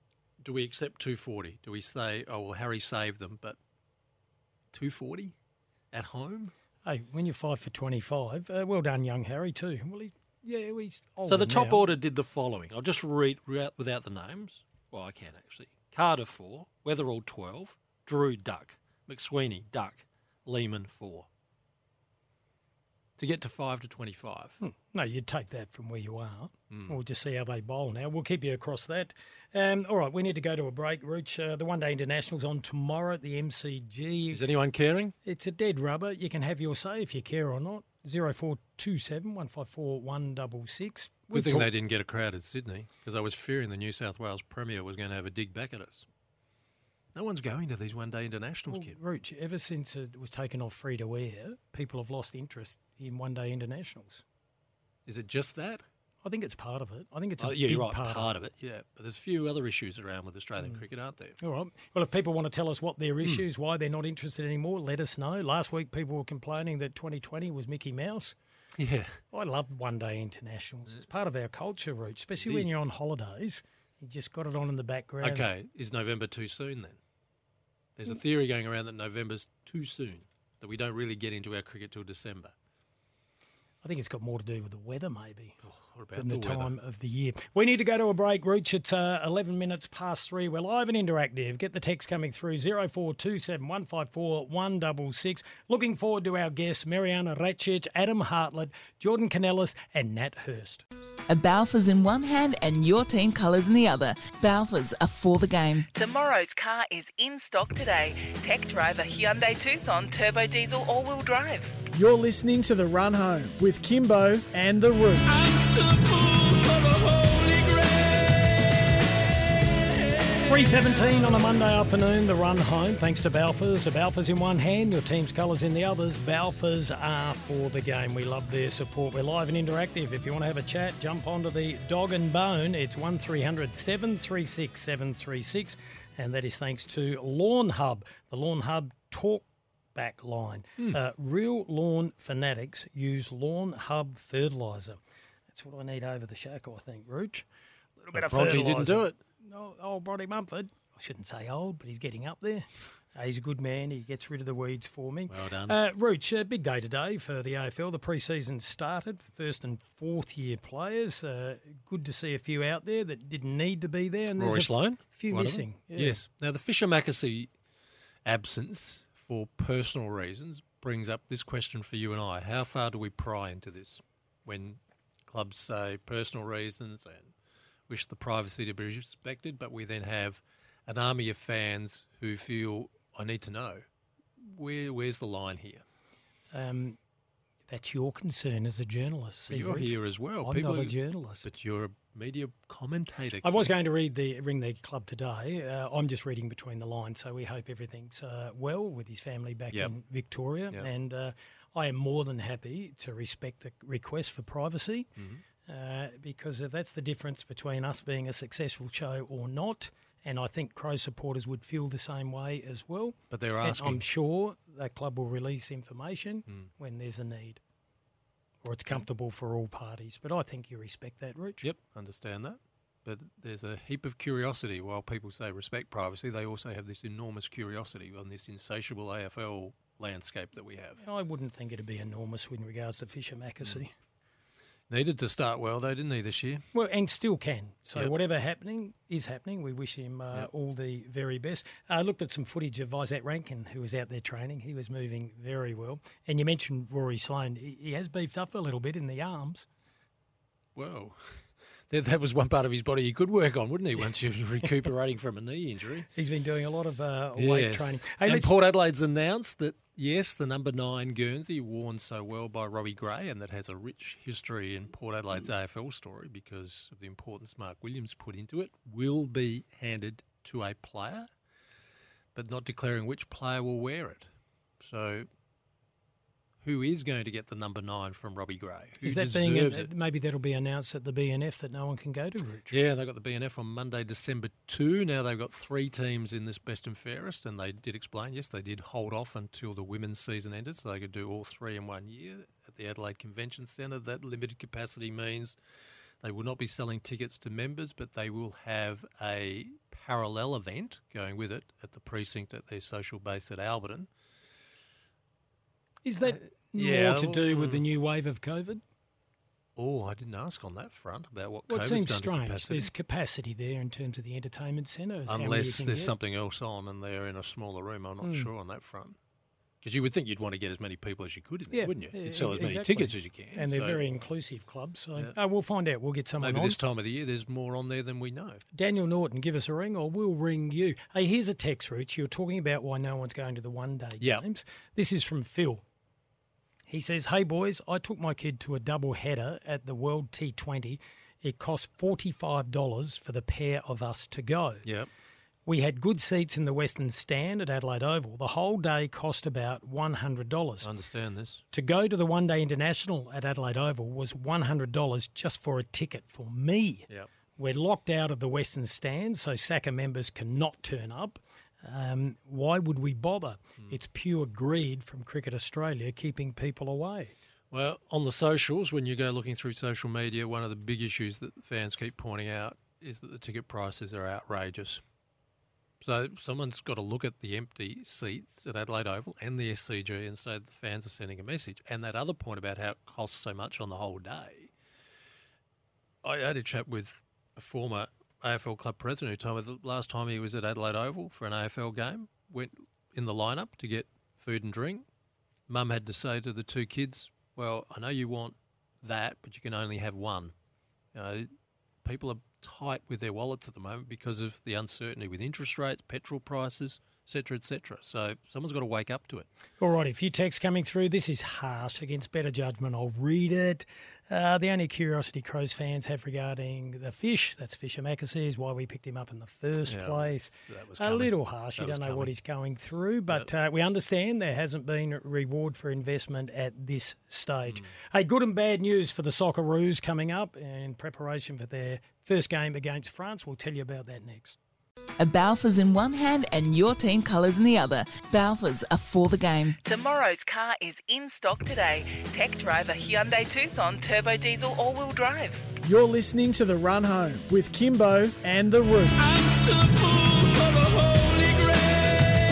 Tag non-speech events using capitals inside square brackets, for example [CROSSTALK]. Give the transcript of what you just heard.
Do we accept 240? Do we say, oh, well, Harry saved them, but 240 at home? Hey, when you're five for 25, uh, well done, young Harry, too. Well, he, yeah, well, he's So the top now. order did the following. I'll just read without, without the names. Well, I can actually. Carter 4, Weatherald 12, Drew Duck, McSweeney Duck, Lehmann 4. To get to 5 to 25. Hmm. No, you'd take that from where you are. Hmm. We'll just see how they bowl now. We'll keep you across that. Um, all right, we need to go to a break, Rooch. Uh, the One Day International's on tomorrow at the MCG. Is anyone caring? It's a dead rubber. You can have your say if you care or not. 0427 154 166. Good thing they didn't get a crowd at Sydney because I was fearing the New South Wales Premier was going to have a dig back at us. No one's going to these one day internationals, Well, kid. Rooch, ever since it was taken off free to air, people have lost interest in One Day Internationals. Is it just that? I think it's part of it. I think it's a Oh, yeah, big right. part, Part, of it, yeah. But there's a few other issues around with Australian cricket, aren't there? All right. Well, if people want to tell us what Hmm. their issues, why they're not interested anymore, let us know. Last week, people were complaining that 2020 was Mickey Mouse. Yeah. I love one day internationals. It's part of our culture, Rooch, especially when you're on holidays. You just got it on in the background. Okay, is November too soon then? There's a mm. theory going around that November's too soon, that we don't really get into our cricket till December. I think it's got more to do with the weather, maybe, What about than the, the, time of the year. We need to go to a break, Rooch. It's uh, 11 minutes past three. We're live and interactive. Get the text coming through 0427 154 166. Looking forward to our guests, Marijana Rajcic, Adam Hartlett, Jordan Canellis, and Nat Hurst. A Balfours in one hand and your team colours in the other. Balfours are for the game. Tomorrow's car is in stock today. Tech driver Hyundai Tucson turbo diesel all-wheel drive. You're listening to The Run Home with Kimbo and The Rooch. 317 on a Monday afternoon, the run home, thanks to Balfours. A Balfours in one hand, your team's colours in the others. Balfours are for the game. We love their support. We're live and interactive. If you want to have a chat, jump onto the dog and bone. It's 1300 736 736, and that is thanks to Lawn Hub, the Lawn Hub talk back line. Uh, real lawn fanatics use Lawn Hub fertiliser. That's what I need over the shack, I think, Rooch. A little bit of Bronte didn't do it. Oh, old Brodie Mumford. I shouldn't say old, but he's getting up there. Uh, [LAUGHS] he's a good man. He gets rid of the weeds for me. Well done. Uh, Rooch, a big day today for the AFL. The pre-season started for first and fourth year players. Uh, good to see a few out there that didn't need to be there. And there's Rory a f- Sloane, few one of them. missing. Yeah. Yes. Now the Fischer McAsey absence for personal reasons brings up this question for you and I: How far do we pry into this when clubs say personal reasons and wish the privacy to be respected, but we then have an army of fans who feel I need to know where where's the line here. Um, that's your concern as a journalist. Well, you're here as well. I'm People not a journalist. but you're a media commentator. I was going to read the ring the club today. Uh, I'm just reading between the lines, so we hope everything's uh, well with his family back Yep. in Victoria, Yep. and uh, I am more than happy to respect the request for privacy, Mm-hmm. uh, because if that's the difference between us being a successful show or not, and I think Crow supporters would feel the same way as well. But they're And asking. I'm sure that club will release information Mm. when there's a need. Or it's comfortable for all parties. But I think you respect that, Rich. Yep, understand that. But there's a heap of curiosity. While people say respect privacy, they also have this enormous curiosity on this insatiable AFL landscape that we have. I wouldn't think it'd be enormous with regards to Fischer McAsey. Needed to start well, though, didn't he, this year? Well, and still can. So Yep. whatever happening is happening. We wish him uh, Yep. all the very best. I looked at some footage of Izak Rankine, who was out there training. He was moving very well. And you mentioned Rory Sloane. He, he has beefed up a little bit in the arms. Whoa. [LAUGHS] That, that was one part of his body he could work on, wouldn't he, once he was [LAUGHS] recuperating from a knee injury? He's been doing a lot of uh, weight Yes. training. Hey, and Port Adelaide's announced that, yes, the number nine Guernsey, worn so well by Robbie Gray, and that has a rich history in Port Adelaide's AFL story because of the importance Mark Williams put into it, will be handed to a player, but not declaring which player will wear it. So, who is going to get the number nine from Robbie Gray? Is that being it? maybe that'll be announced at the BNF that no one can go to, Rich? Yeah, they got the BNF on Monday, December 2. Now they've got three teams in this best and fairest, and they did explain, yes, they did hold off until the women's season ended, so they could do all three in one year at the Adelaide Convention Centre. That limited capacity means they will not be selling tickets to members, but they will have a parallel event going with it at the precinct at their social base at Alberton. Is that Uh, yeah, more to do with the mm. new wave of COVID? Oh, I didn't ask on that front about what Well, it COVID's seems done strange. capacity. There's capacity there in terms of the entertainment centre. is how many you Unless there's get. something else on and they're in a smaller room, I'm not Mm. sure on that front. Because you would think you'd want to get as many people as you could in there, Yeah, wouldn't you? You'd sell as many tickets as you can. and they're so very inclusive clubs. So Yeah. uh, we'll find out. We'll get someone Maybe on. this time of the year, there's more on there than we know. Daniel Norton, give us a ring, or we'll ring you. Hey, here's a text, Rich. You're talking about why no one's going to the one day Yep. games. This is from Phil. He says, Hey, boys, I took my kid to a double header at the World T20. It cost $45 for the pair of us to go. Yep. We had good seats in the Western Stand at Adelaide Oval. The whole day cost about $100. I understand this. To go to the One Day International at Adelaide Oval was $100 just for a ticket for me. Yep. We're locked out of the Western Stand, so SACA members cannot turn up. Um, why would we bother? Hmm. It's pure greed from Cricket Australia keeping people away. Well, on the socials, when you go looking through social media, one of the big issues that fans keep pointing out is that the ticket prices are outrageous. So someone's got to look at the empty seats at Adelaide Oval and the SCG and say the fans are sending a message. And that other point about how it costs so much on the whole day. I had a chat with a former AFL club president who told me the last time he was at Adelaide Oval for an AFL game, went in the lineup to get food and drink. Mum had to say to the two kids, "Well, I know you want that, but you can only have one." You know, people are tight with their wallets at the moment because of the uncertainty with interest rates, petrol prices, etc., etc. So someone's got to wake up to it. All right, a few texts coming through. This is harsh against better judgment. I'll read it. Uh, the only curiosity Crows fans have regarding the fish, that's Fischer McAsey, is why we picked him up in the first Yeah, place. a little harsh. That you don't know what he's going through, but uh, we understand there hasn't been reward for investment at this stage. Hmm. Hey, good and bad news for the Socceroos coming up in preparation for their first game against France. We'll tell you about that next. A Balfours in one hand and your team colours in the other. Balfours are for the game. Tomorrow's car is in stock today. Tech driver Hyundai Tucson turbo diesel all-wheel drive. You're listening to The Run Home with Kimbo and The Rooch.